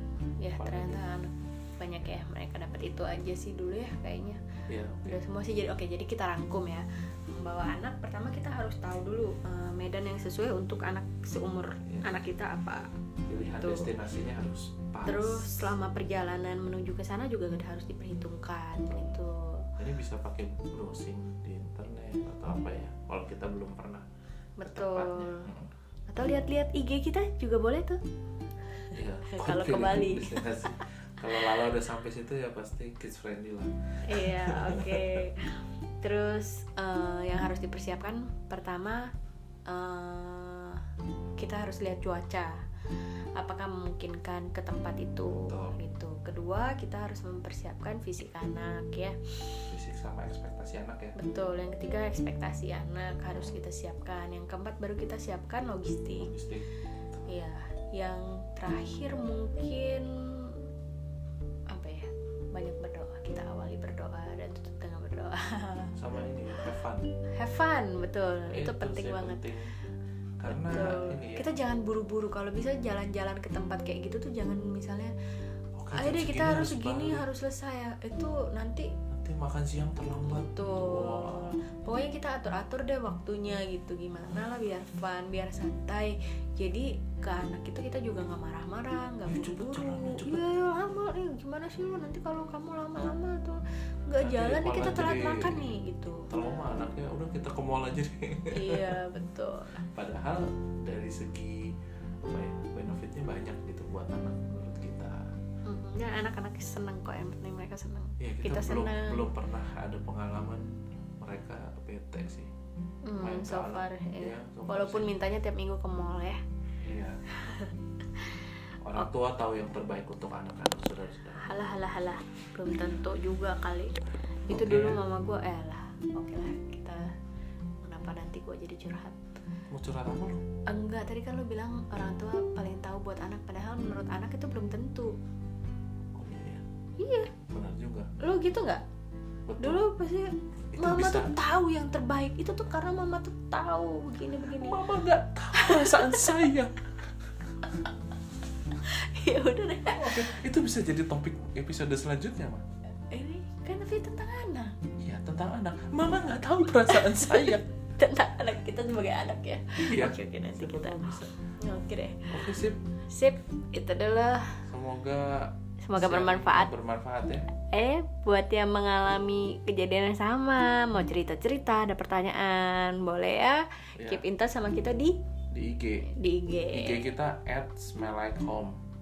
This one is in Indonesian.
ya Apalagi? ternyata anak banyak ya mereka dapat itu aja sih dulu ya kayaknya ya oke udah semua sih jadi oke jadi kita rangkum ya membawa anak pertama kita harus tahu dulu eh, medan yang sesuai untuk anak seumur Iya. anak kita apa pilihan Tuh. destinasinya harus pas terus selama perjalanan menuju ke sana juga harus diperhitungkan gitu ini bisa pakai browsing di internet atau apa ya kalau kita belum pernah ke tempatnya. betul Hmm. atau lihat-lihat IG kita juga boleh tuh Iya, Kalau pilihan kembali. destinasi. kalau Lala udah sampai situ ya pasti kids friendly lah Iya, oke. Terus eh, yang harus dipersiapkan pertama eh, kita harus lihat cuaca. Apakah memungkinkan ke tempat itu Betul. gitu. Kedua, kita harus mempersiapkan fisik anak ya. fisik sama ekspektasi anak ya Betul. Yang ketiga, ekspektasi anak harus kita siapkan. Yang keempat baru kita siapkan logistik. logistik Iya. Yang terakhir mungkin apa ya? Banyak berdoa. Kita awali berdoa dan tutup dengan berdoa. sama ini have fun Have fun, betul. itu sih penting banget. penting. karena Betul. ini ya Kita jangan buru-buru. Kalau bisa jalan-jalan ke tempat kayak gitu tuh jangan misalnya, oke, jam ayo deh segini kita harus segini balik. harus selesai. Ya, Itu nanti nanti makan siang terlambat betul. Wah. Pokoknya kita atur-atur deh waktunya gitu gimana lah biar fun, biar santai. Jadi ke anak itu kita juga nggak marah-marah, nggak Ayo cepet buru-buru. jalan, ayo cepet. Iya, iya, lama nih. Gimana sih lu nanti kalau kamu lama-lama tuh nggak Nanti jalan nih malah kita telat jadi- makan nih gitu. kalau mah anaknya udah kita ke mall aja deh iya betul. padahal dari segi apa ya benefitnya banyak gitu buat anak menurut kita Mm, Ya anak-anak seneng kok yang penting mereka seneng. ya Kita kita, belum senang. belum pernah ada pengalaman mereka bete sih Hmm, Main ke so alam. far, ya. Ya, so far Walaupun sih. mintanya tiap minggu ke mall ya. iya Oh. orang tua tahu yang terbaik untuk anak-anak saudara-saudara Halah halah halah. Belum tentu juga kali. Itu Oke. dulu mama gue eh lah. Oke lah kita kenapa nanti gue jadi curhat. mau curhat apa lu Enggak, tadi kan lo bilang orang tua paling tahu buat anak padahal menurut anak itu belum tentu. Oh, iya, iya. Iya, benar juga lo gitu nggak? Betul. Dulu pasti Itu mama bisa. tuh tahu yang terbaik. Itu tuh karena mama tuh tahu begini begini. mama nggak tahu perasaan saya ya udah deh. oke itu bisa jadi topik episode selanjutnya mah Ini kan tapi tentang anak. Iya tentang anak mama nggak tahu perasaan saya tentang anak kita sebagai anak ya. iya Oke oke nanti Siapa kita. ya, tahu bisa. Oke deh. oke sip Sip, itu adalah semoga semoga siap- bermanfaat. bermanfaat ya Eh, buat yang mengalami kejadian yang sama, mau cerita-cerita, ada pertanyaan, boleh ya? Iya. Keep Eh. in touch sama kita di di IG di IG. IG kita at smell like home